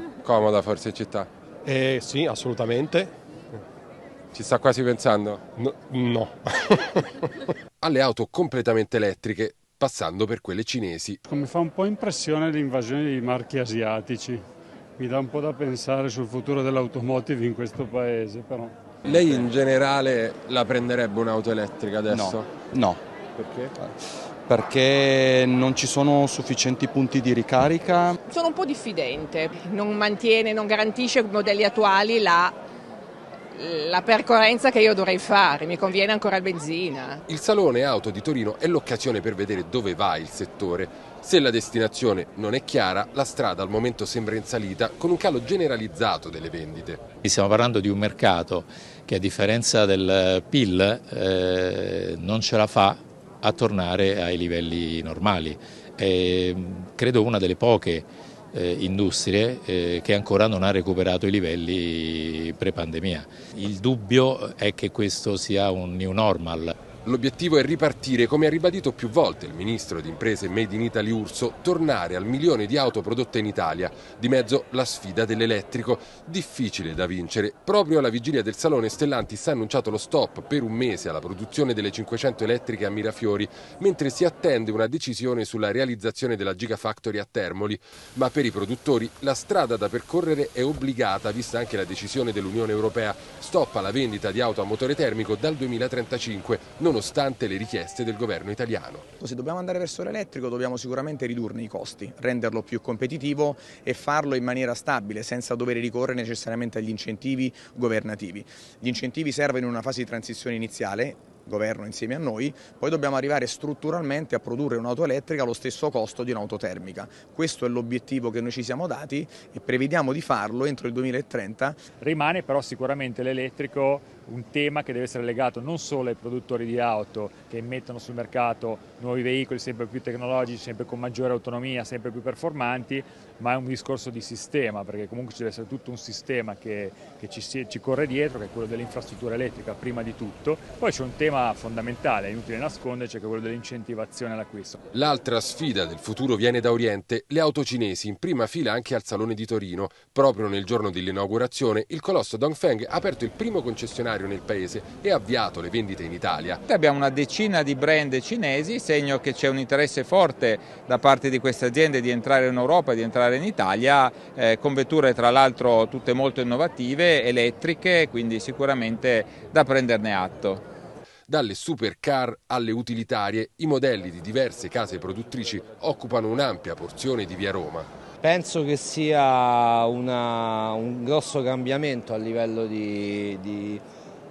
comoda forse in città. Eh, sì, assolutamente. Ci sta quasi pensando No. no. alle auto completamente elettriche, passando per quelle cinesi. Mi fa un po' impressione l'invasione dei marchi asiatici. Mi dà un po' da pensare sul futuro dell'automotive in questo paese, però. Lei in generale la prenderebbe un'auto elettrica adesso? No, Perché? Perché non ci sono sufficienti punti di ricarica. Sono un po' diffidente, non mantiene, non garantisce con i modelli attuali la, la percorrenza che io dovrei fare, mi conviene ancora il benzina. Il Salone Auto di Torino è l'occasione per vedere dove va il settore. Se la destinazione non è chiara, la strada al momento sembra in salita con un calo generalizzato delle vendite. Stiamo parlando di un mercato che a differenza del PIL eh, non ce la fa a tornare ai livelli normali. È, credo una delle poche eh, industrie eh, che ancora non ha recuperato i livelli pre-pandemia. Il dubbio è che questo sia un new normal. L'obiettivo è ripartire, come ha ribadito più volte il ministro di imprese Made in Italy Urso, tornare al milione di auto prodotte in Italia. Di mezzo la sfida dell'elettrico, difficile da vincere. Proprio alla vigilia del Salone Stellantis ha annunciato lo stop per un mese alla produzione delle 500 elettriche a Mirafiori, mentre si attende una decisione sulla realizzazione della Gigafactory a Termoli. Ma per i produttori la strada da percorrere è obbligata, vista anche la decisione dell'Unione Europea. Stop alla vendita di auto a motore termico dal 2035, nonostante le richieste del governo italiano. Se dobbiamo andare verso l'elettrico dobbiamo sicuramente ridurne i costi, renderlo più competitivo e farlo in maniera stabile senza dover ricorrere necessariamente agli incentivi governativi. Gli incentivi servono in una fase di transizione iniziale, governo insieme a noi, poi dobbiamo arrivare strutturalmente a produrre un'auto elettrica allo stesso costo di un'auto termica. Questo è l'obiettivo che noi ci siamo dati e prevediamo di farlo entro il 2030. Rimane però sicuramente l'elettrico un tema che deve essere legato non solo ai produttori di auto che immettono sul mercato nuovi veicoli sempre più tecnologici, sempre con maggiore autonomia, sempre più performanti, ma è un discorso di sistema, perché comunque ci deve essere tutto un sistema che, che ci, ci corre dietro, che è quello dell'infrastruttura elettrica prima di tutto. Poi c'è un tema fondamentale, è inutile nasconderci, che è quello dell'incentivazione all'acquisto. L'altra sfida del futuro viene da Oriente, le auto cinesi in prima fila anche al Salone di Torino. Proprio nel giorno dell'inaugurazione il colosso Dongfeng ha aperto il primo concessionario nel paese e ha avviato le vendite in Italia. Abbiamo una decina di brand cinesi, segno che c'è un interesse forte da parte di queste aziende di entrare in Europa e di entrare in Italia, eh, con vetture tra l'altro tutte molto innovative, elettriche, quindi sicuramente da prenderne atto. Dalle supercar alle utilitarie, i modelli di diverse case produttrici occupano un'ampia porzione di via Roma. Penso che sia una, un grosso cambiamento a livello di, di,